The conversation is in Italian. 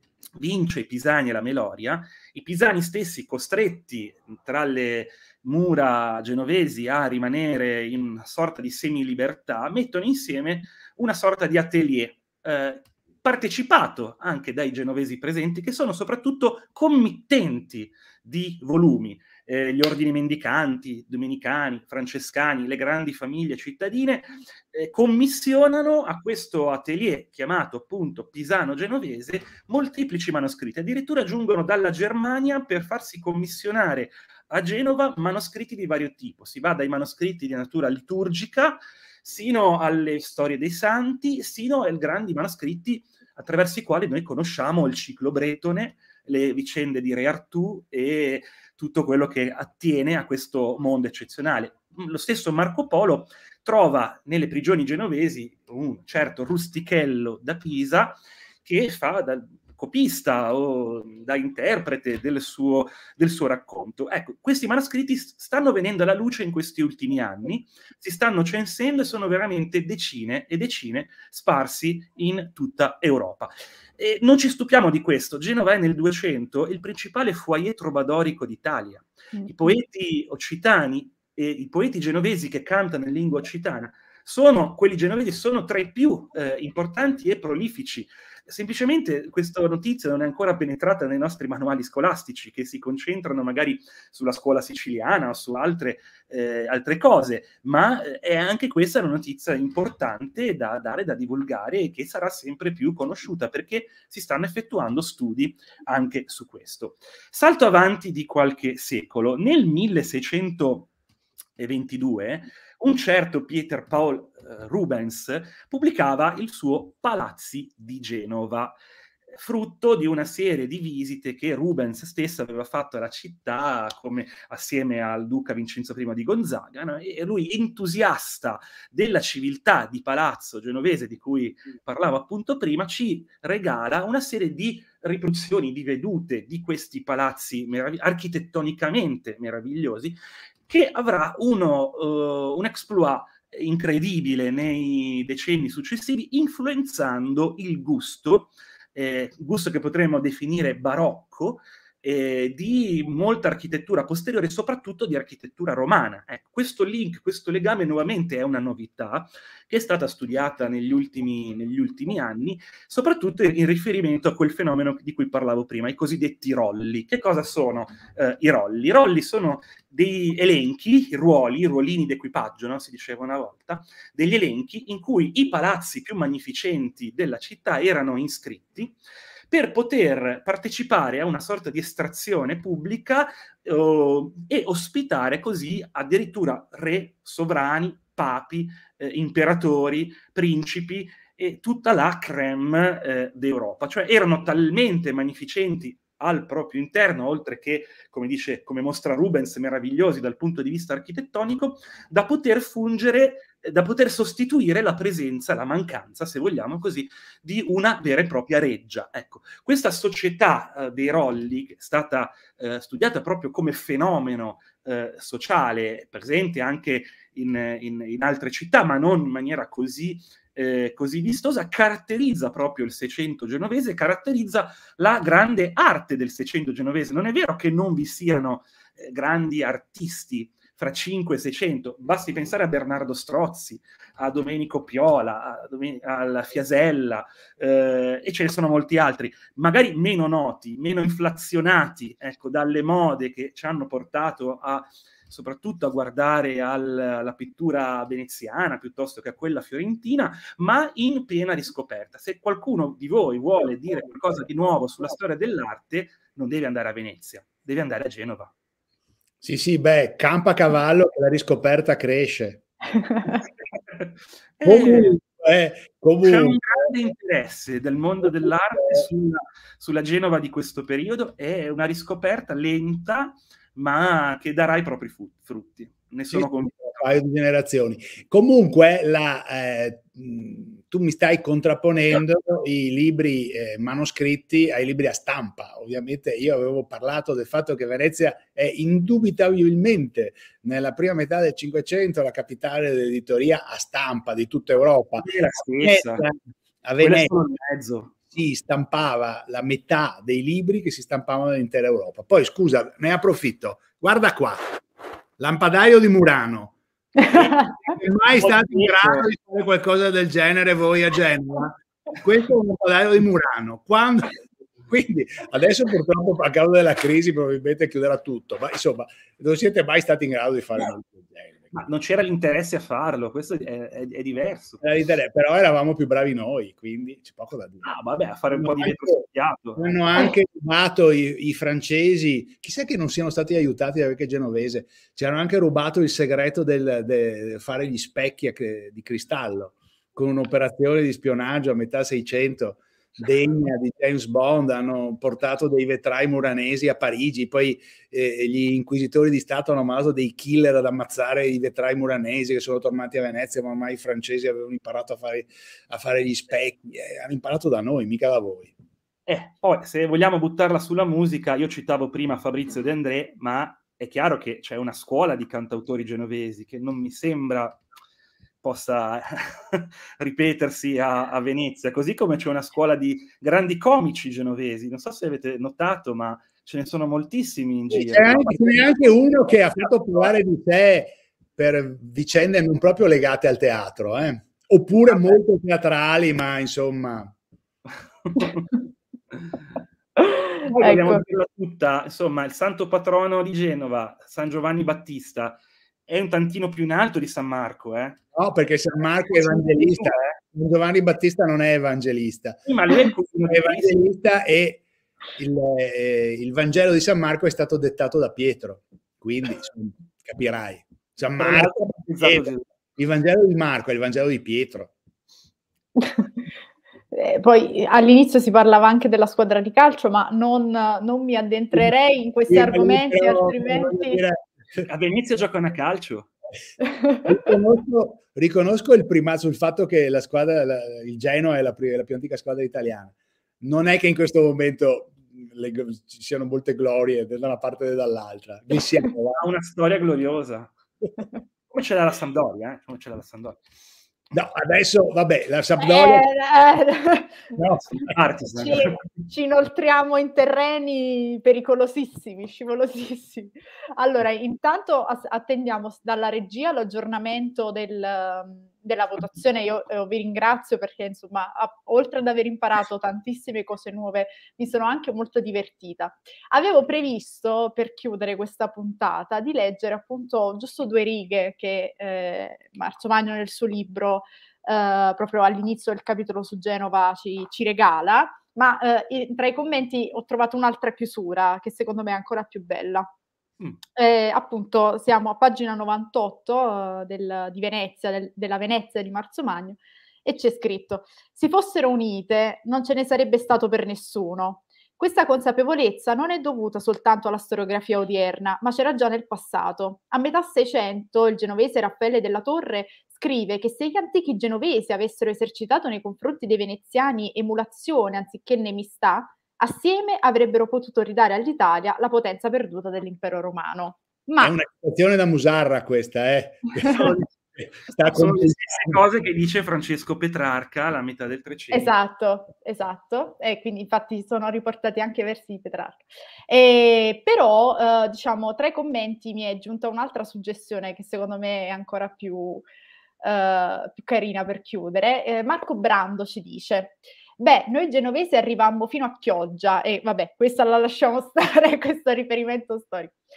vince i Pisani e la Meloria, i Pisani stessi costretti tra le mura genovesi a rimanere in una sorta di semi-libertà, mettono insieme una sorta di atelier eh, partecipato anche dai genovesi presenti, che sono soprattutto committenti di volumi eh, gli ordini mendicanti, domenicani, francescani, le grandi famiglie cittadine, eh, commissionano a questo atelier chiamato appunto Pisano Genovese molteplici manoscritti. Addirittura giungono dalla Germania per farsi commissionare a Genova manoscritti di vario tipo. Si va dai manoscritti di natura liturgica sino alle storie dei santi, sino ai grandi manoscritti attraverso i quali noi conosciamo il ciclo bretone, le vicende di Re Artù e tutto quello che attiene a questo mondo eccezionale. Lo stesso Marco Polo trova nelle prigioni genovesi un certo rustichello da Pisa che fa da copista o da interprete del suo, del suo racconto. Ecco, questi manoscritti stanno venendo alla luce in questi ultimi anni, si stanno censendo e sono veramente decine e decine sparsi in tutta Europa. E non ci stupiamo di questo, Genova è nel 200 il principale foyer trobadorico d'Italia. I poeti occitani e i poeti genovesi che cantano in lingua occitana sono, quelli genovesi sono tra i più eh, importanti e prolifici Semplicemente questa notizia non è ancora penetrata nei nostri manuali scolastici che si concentrano magari sulla scuola siciliana o su altre, eh, altre cose, ma eh, è anche questa una notizia importante da dare, da divulgare e che sarà sempre più conosciuta perché si stanno effettuando studi anche su questo. Salto avanti di qualche secolo, nel 1622 un certo Pieter Paul eh, Rubens pubblicava il suo Palazzi di Genova, frutto di una serie di visite che Rubens stesso aveva fatto alla città come, assieme al duca Vincenzo I di Gonzaga no? e lui entusiasta della civiltà di palazzo genovese di cui parlavo appunto prima ci regala una serie di riproduzioni di vedute di questi palazzi meravigli- architettonicamente meravigliosi che avrà uno, uh, un exploit incredibile nei decenni successivi, influenzando il gusto, eh, gusto che potremmo definire barocco, eh, di molta architettura posteriore, soprattutto di architettura romana. Ecco, questo link, questo legame nuovamente è una novità che è stata studiata negli ultimi, negli ultimi anni, soprattutto in riferimento a quel fenomeno di cui parlavo prima, i cosiddetti rolli. Che cosa sono eh, i rolli? I rolli sono dei elenchi, ruoli, ruolini d'equipaggio, no? si diceva una volta, degli elenchi in cui i palazzi più magnificenti della città erano iscritti per poter partecipare a una sorta di estrazione pubblica eh, e ospitare così addirittura re, sovrani, papi, eh, imperatori, principi e tutta la crème eh, d'Europa. Cioè erano talmente magnificenti al proprio interno, oltre che, come dice, come mostra Rubens, meravigliosi dal punto di vista architettonico, da poter fungere, da poter sostituire la presenza, la mancanza, se vogliamo così, di una vera e propria reggia. Ecco, questa società eh, dei rolli, che è stata eh, studiata proprio come fenomeno eh, sociale, presente anche in, in, in altre città, ma non in maniera così eh, così vistosa, caratterizza proprio il Seicento genovese, caratterizza la grande arte del Seicento genovese. Non è vero che non vi siano eh, grandi artisti fra 5 e 600. Basti pensare a Bernardo Strozzi, a Domenico Piola, a Domen- alla Fiasella, eh, e ce ne sono molti altri, magari meno noti, meno inflazionati ecco, dalle mode che ci hanno portato a soprattutto a guardare al, alla pittura veneziana piuttosto che a quella fiorentina, ma in piena riscoperta. Se qualcuno di voi vuole dire qualcosa di nuovo sulla storia dell'arte, non deve andare a Venezia, deve andare a Genova. Sì, sì, beh, campa a cavallo che la riscoperta cresce. comunque, eh, comunque. C'è un grande interesse del mondo dell'arte sulla, sulla Genova di questo periodo, è una riscoperta lenta, ma che darà i propri frutti. Ne sono sì, convinto. Un paio di generazioni. Comunque, la, eh, tu mi stai contrapponendo i libri eh, manoscritti ai libri a stampa. Ovviamente io avevo parlato del fatto che Venezia è indubitabilmente nella prima metà del Cinquecento la capitale dell'editoria a stampa di tutta Europa. È la stessa. A Venezia, si stampava la metà dei libri che si stampavano nell'intera Europa. Poi, scusa, ne approfitto. Guarda qua, Lampadario di Murano. Siete mai stati in grado di fare qualcosa del genere voi a Genova? Questo è un lampadario di Murano. Quando... Quindi adesso purtroppo a causa della crisi probabilmente chiuderà tutto, ma insomma non siete mai stati in grado di fare qualcosa del genere. Ma non c'era l'interesse a farlo, questo è, è, è diverso. Però eravamo più bravi noi, quindi c'è poco da dire. Ah, vabbè, a fare un hanno po' di vetro Hanno anche rubato i, i, francesi, chissà che non siano stati aiutati da qualche genovese, ci hanno anche rubato il segreto del, del fare gli specchi di cristallo con un'operazione di spionaggio a metà 600 degna di James Bond, hanno portato dei vetrai muranesi a Parigi, poi eh, gli inquisitori di Stato hanno mandato dei killer ad ammazzare i vetrai muranesi che sono tornati a Venezia, ma ormai i francesi avevano imparato a fare, a fare gli specchi, eh, hanno imparato da noi, mica da voi. Eh, poi se vogliamo buttarla sulla musica, io citavo prima Fabrizio De André, ma è chiaro che c'è una scuola di cantautori genovesi che non mi sembra possa ripetersi a, a, Venezia, così come c'è una scuola di grandi comici genovesi, non so se avete notato, ma ce ne sono moltissimi in giro. C'è anche, c'è anche uno che ha fatto parlare di sé per vicende non proprio legate al teatro, eh? oppure ah, molto teatrali, ma insomma... vogliamo ecco. dirla tutta, insomma, il santo patrono di Genova, San Giovanni Battista, è un tantino più in alto di San Marco, eh? No, perché San Marco è evangelista, eh? Giovanni Battista non è evangelista. Sì, ma lui è evangelista e il, eh, il, Vangelo di San Marco è stato dettato da Pietro, quindi capirai. San Marco, il Vangelo di Marco è il Vangelo di Pietro. Eh, poi all'inizio si parlava anche della squadra di calcio, ma non, non mi addentrerei in questi sì, argomenti, però, altrimenti... A Venezia giocano a calcio. riconosco, riconosco, il primato sul fatto che la squadra, la, il Genoa è la, la, più antica squadra italiana. Non è che in questo momento le, ci siano molte glorie da una parte e dall'altra. Ha una storia gloriosa. Come ce l'ha la Sampdoria, eh? Come ce l'ha la Sampdoria. No, adesso vabbè, la Sampdoria. Eh, eh, no, ci, ci, inoltriamo in terreni pericolosissimi, scivolosissimi. Allora, intanto attendiamo dalla regia l'aggiornamento del, della votazione. Io eh, vi ringrazio perché, insomma, a, oltre ad aver imparato tantissime cose nuove, mi sono anche molto divertita. Avevo previsto, per chiudere questa puntata, di leggere appunto giusto due righe che eh, Marzo Magno nel suo libro, eh, proprio all'inizio del capitolo su Genova, ci, ci regala. Ma eh, tra i commenti ho trovato un'altra chiusura che secondo me è ancora più bella. Mm. Eh, appunto, siamo a pagina 98 eh, del, di Venezia, del, della Venezia di Marzo Magno, e c'è scritto: Si fossero unite, non ce ne sarebbe stato per nessuno. Questa consapevolezza non è dovuta soltanto alla storiografia odierna, ma c'era già nel passato. A metà Seicento il genovese Raffaele della Torre scrive che se gli antichi genovesi avessero esercitato nei confronti dei veneziani emulazione anziché nemità, assieme avrebbero potuto ridare all'Italia la potenza perduta dell'impero romano. Ma... È una situazione da Musarra questa, eh? sta sono le stesse cose che dice Francesco Petrarca alla metà del 300. Esatto, esatto, e quindi infatti sono riportati anche versi di Petrarca. E, però, eh, diciamo, tra i commenti mi è giunta un'altra suggestione che secondo me è ancora più, eh, più carina per chiudere. Eh, Marco Brando ci dice... Beh, noi genovesi arrivammo fino a Chioggia e vabbè, questa la lasciamo stare, questo riferimento storico.